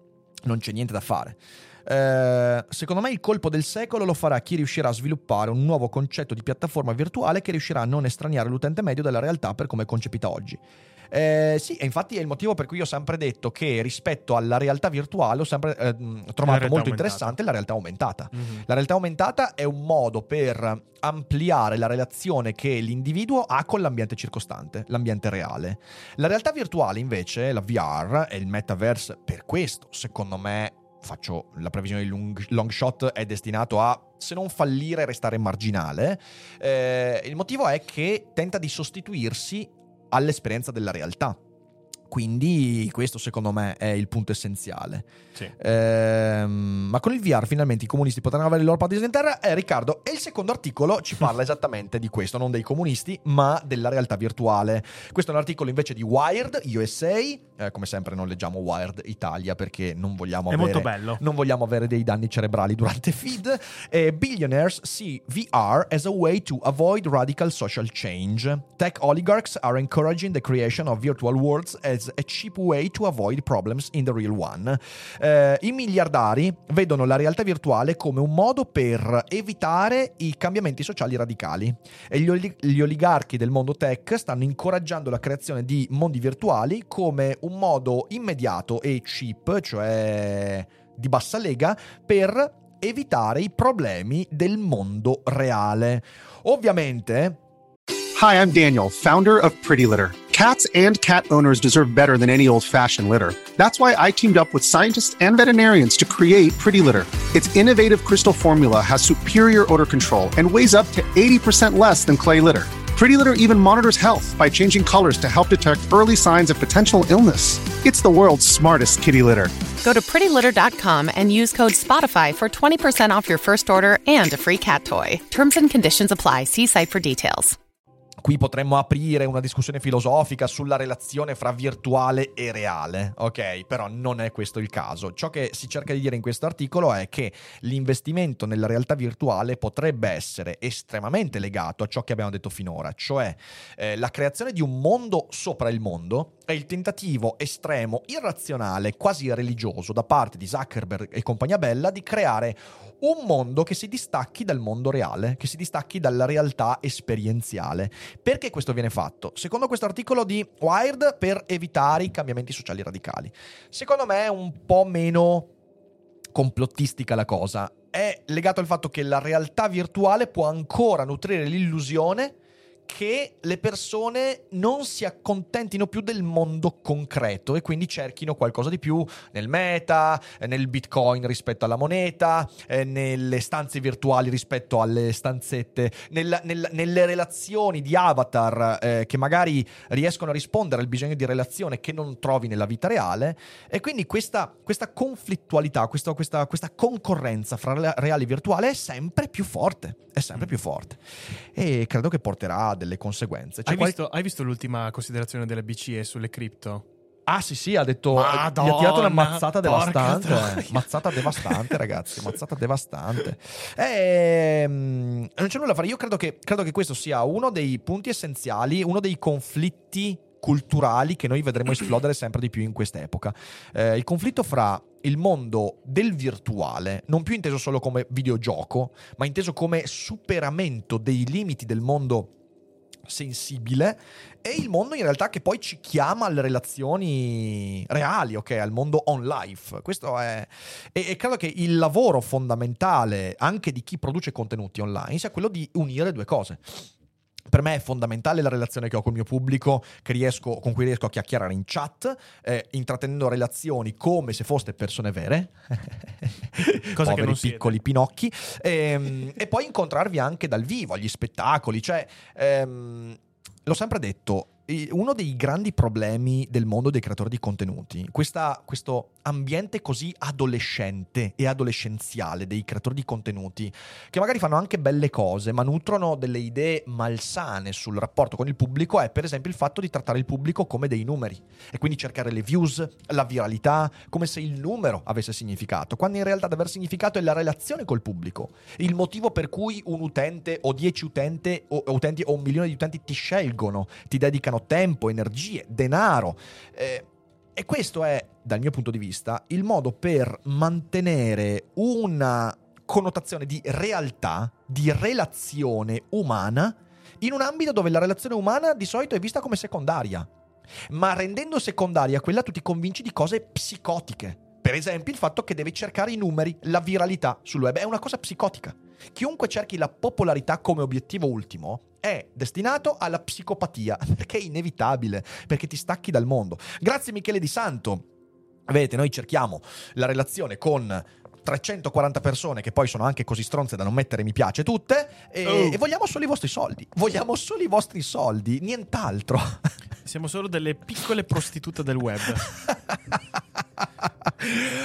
Non c'è niente da fare. Eh, secondo me il colpo del secolo lo farà chi riuscirà a sviluppare un nuovo concetto di piattaforma virtuale che riuscirà a non estraniare l'utente medio dalla realtà per come è concepita oggi. Eh, sì, e infatti è il motivo per cui ho sempre detto che rispetto alla realtà virtuale ho sempre eh, trovato molto aumentata. interessante la realtà aumentata. Mm-hmm. La realtà aumentata è un modo per ampliare la relazione che l'individuo ha con l'ambiente circostante, l'ambiente reale. La realtà virtuale invece, la VR e il metaverse, per questo secondo me faccio la previsione di long, long, shot è destinato a se non fallire restare marginale eh, il motivo è che tenta di sostituirsi all'esperienza della realtà. Quindi questo secondo me è il punto essenziale. Sì. Ehm, ma con il VR finalmente i comunisti potranno avere il loro paradiso in terra. Eh, Riccardo, e il secondo articolo ci parla esattamente di questo, non dei comunisti, ma della realtà virtuale. Questo è un articolo invece di Wired USA. Eh, come sempre non leggiamo Wired Italia perché non vogliamo avere non vogliamo avere dei danni cerebrali durante feed. Eh, billionaires see VR as a way to avoid radical social change. Tech oligarchs are encouraging the creation of virtual worlds as a cheap way to avoid problems in the real one. Eh, I miliardari vedono la realtà virtuale come un modo per evitare i cambiamenti sociali radicali e gli, oli- gli oligarchi del mondo tech stanno incoraggiando la creazione di mondi virtuali come un modo immediato e cheap, cioè di bassa lega, per evitare i problemi del mondo reale. Ovviamente Hi, I'm Daniel, founder of Pretty Litter. Cats and cat owners deserve better than any old fashioned litter. That's why I teamed up with scientists and veterinarians to create Pretty Litter. Its innovative crystal formula has superior odor control and weighs up to 80% less than clay litter. Pretty Litter even monitors health by changing colors to help detect early signs of potential illness. It's the world's smartest kitty litter. Go to prettylitter.com and use code SPOTIFY for 20% off your first order and a free cat toy. Terms and conditions apply. See site for details. Qui potremmo aprire una discussione filosofica sulla relazione fra virtuale e reale, ok? Però non è questo il caso. Ciò che si cerca di dire in questo articolo è che l'investimento nella realtà virtuale potrebbe essere estremamente legato a ciò che abbiamo detto finora, cioè eh, la creazione di un mondo sopra il mondo è il tentativo estremo, irrazionale, quasi religioso da parte di Zuckerberg e compagnia bella di creare un mondo che si distacchi dal mondo reale, che si distacchi dalla realtà esperienziale. Perché questo viene fatto? Secondo questo articolo di Wired, per evitare i cambiamenti sociali radicali. Secondo me è un po' meno complottistica la cosa. È legato al fatto che la realtà virtuale può ancora nutrire l'illusione che le persone non si accontentino più del mondo concreto e quindi cerchino qualcosa di più nel meta, eh, nel bitcoin rispetto alla moneta, eh, nelle stanze virtuali rispetto alle stanzette, nella- nel- nelle relazioni di avatar eh, che magari riescono a rispondere al bisogno di relazione che non trovi nella vita reale. E quindi questa, questa conflittualità, questa, questa- questa concorrenza fra re- reale e virtuale è sempre più forte, è sempre più forte. E credo che porterà a delle conseguenze. C'è Hai, qual- visto, hai visto l'ultima considerazione della BCE sulle cripto? Ah sì sì, ha detto, gli ha Madonna, tirato una mazzata devastante, troia. mazzata devastante ragazzi, mazzata devastante. Ehm, non c'è nulla da fare, io credo che, credo che questo sia uno dei punti essenziali, uno dei conflitti culturali che noi vedremo esplodere sempre di più in quest'epoca. Eh, il conflitto fra il mondo del virtuale, non più inteso solo come videogioco, ma inteso come superamento dei limiti del mondo sensibile e il mondo in realtà che poi ci chiama alle relazioni reali, ok? Al mondo on life. Questo è. E, e credo che il lavoro fondamentale anche di chi produce contenuti online sia quello di unire due cose. Per me è fondamentale la relazione che ho col mio pubblico, che riesco- con cui riesco a chiacchierare in chat, eh, intrattenendo relazioni come se foste persone vere. Cosa che Poveri non siete. piccoli pinocchi. Ehm, e poi incontrarvi anche dal vivo, agli spettacoli. Cioè, ehm, l'ho sempre detto, uno dei grandi problemi del mondo dei creatori di contenuti, questa- questo ambiente così adolescente e adolescenziale dei creatori di contenuti, che magari fanno anche belle cose, ma nutrono delle idee malsane sul rapporto con il pubblico, è per esempio il fatto di trattare il pubblico come dei numeri e quindi cercare le views, la viralità, come se il numero avesse significato, quando in realtà ad aver significato è la relazione col pubblico, il motivo per cui un utente o dieci utente, o, utenti o un milione di utenti ti scelgono, ti dedicano tempo, energie, denaro. eh, e questo è, dal mio punto di vista, il modo per mantenere una connotazione di realtà, di relazione umana, in un ambito dove la relazione umana di solito è vista come secondaria. Ma rendendo secondaria quella, tu ti convinci di cose psicotiche. Per esempio, il fatto che devi cercare i numeri, la viralità sul web è una cosa psicotica. Chiunque cerchi la popolarità come obiettivo ultimo è destinato alla psicopatia, perché è inevitabile, perché ti stacchi dal mondo. Grazie Michele Di Santo. Vedete, noi cerchiamo la relazione con 340 persone che poi sono anche così stronze da non mettere mi piace tutte e, Oh. e vogliamo solo i vostri soldi. Vogliamo solo i vostri soldi, nient'altro. Siamo solo delle piccole prostitute del web.